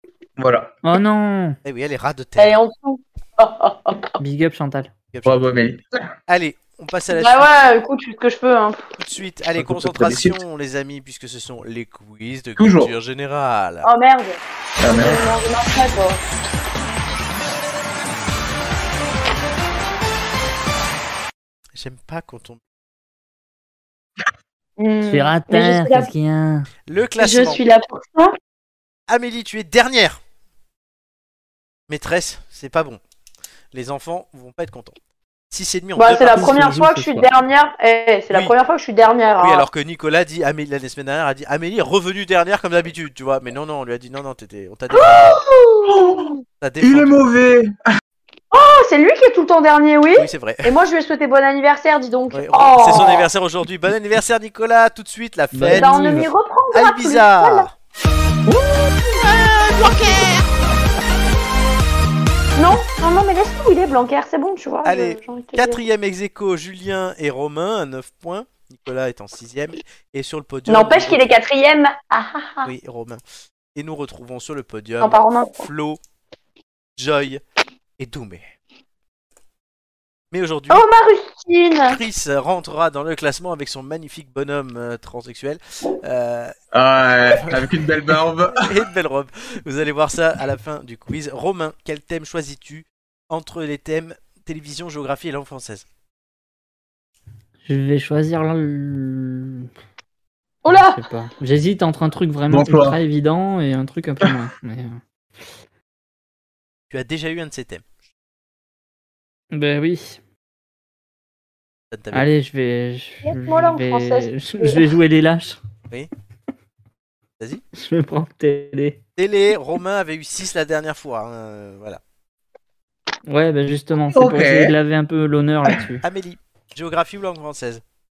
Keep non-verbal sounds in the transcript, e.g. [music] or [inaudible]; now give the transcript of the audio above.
Voilà. Oh non Eh oui, elle est rat de terre. Elle est en dessous. [laughs] Big up Chantal. Bravo, Amélie. Allez, on passe à la suite Bah ouais, écoute, je fais ce que je peux. Hein. tout de suite. Allez, On peut pas les suites. concentration, les amis, puisque ce sont les quiz de Toujours. culture générale. Oh merde. Ah, Je merde. vais manger ma crêpe, oh. J'aime pas quand on. Je suis rat de Hmm. Mais je terre, suis là- qu'est-ce qu'il y a Le Je classement. suis là pour ça. Amélie, tu es dernière. Maîtresse, c'est pas bon. Les enfants vont pas être contents. 6,5 en Bah, deux c'est la parties. première sur fois Zoom que je ce suis soir. dernière. Eh, c'est la Oui. première fois que je suis dernière. Oui, hein. alors que Nicolas dit Amélie la semaine dernière a dit Amélie est revenue dernière comme d'habitude, tu vois. Mais non, non, on lui a dit non, non, t'étais, on t'a défendu. [laughs] Oh, T'as il est défendu. mauvais. Oh, c'est lui qui est tout le temps dernier, oui. Oui, c'est vrai. Et moi, je lui ai souhaité bon anniversaire, dis donc. Ouais, Oh. C'est son anniversaire aujourd'hui. Bon anniversaire, Nicolas. Tout de suite, la Bon fête. Bah, on ne m'y reprendra à plus. Ibiza. Non, non, non, mais laisse-nous, il est Blanquer, c'est bon, tu vois. je- Allez, j'ai envie de te dire. Quatrième ex aequo, Julien et Romain à 9 points. Nicolas est en sixième. Et sur le podium. N'empêche nous- qu'il est quatrième. Ah, ah, ah. Oui, Romain. Et nous retrouvons sur le podium Non, pas Romain. Flo, Joy et Doumé. Mais aujourd'hui, Oh, hein. ma rustine Chris rentrera dans le classement avec son magnifique bonhomme euh, transsexuel euh, Ah, ouais, avec une belle [laughs] barbe. et une belle robe. Vous allez voir ça à la fin du quiz. Romain, quel thème choisis-tu entre les thèmes télévision, géographie et langue française. Je vais choisir le. Oh là Je sais pas. J'hésite entre un truc vraiment Bon choix. ultra évident et un truc un peu [laughs] moins. mais, euh, Tu as déjà eu un de ces thèmes. Ben oui. Ça ne t'avait- Allez, je vais. Je, Laisse-moi langue vais- française, je- je vais jouer les lâches. Oui. Vas-y. Je vais prendre télé. Télé, Romain avait eu 6 la dernière fois. hein, euh, voilà. Ouais, ben justement, c'est Ok. pour essayer de laver un peu l'honneur là-dessus. Amélie, géographie ou langue française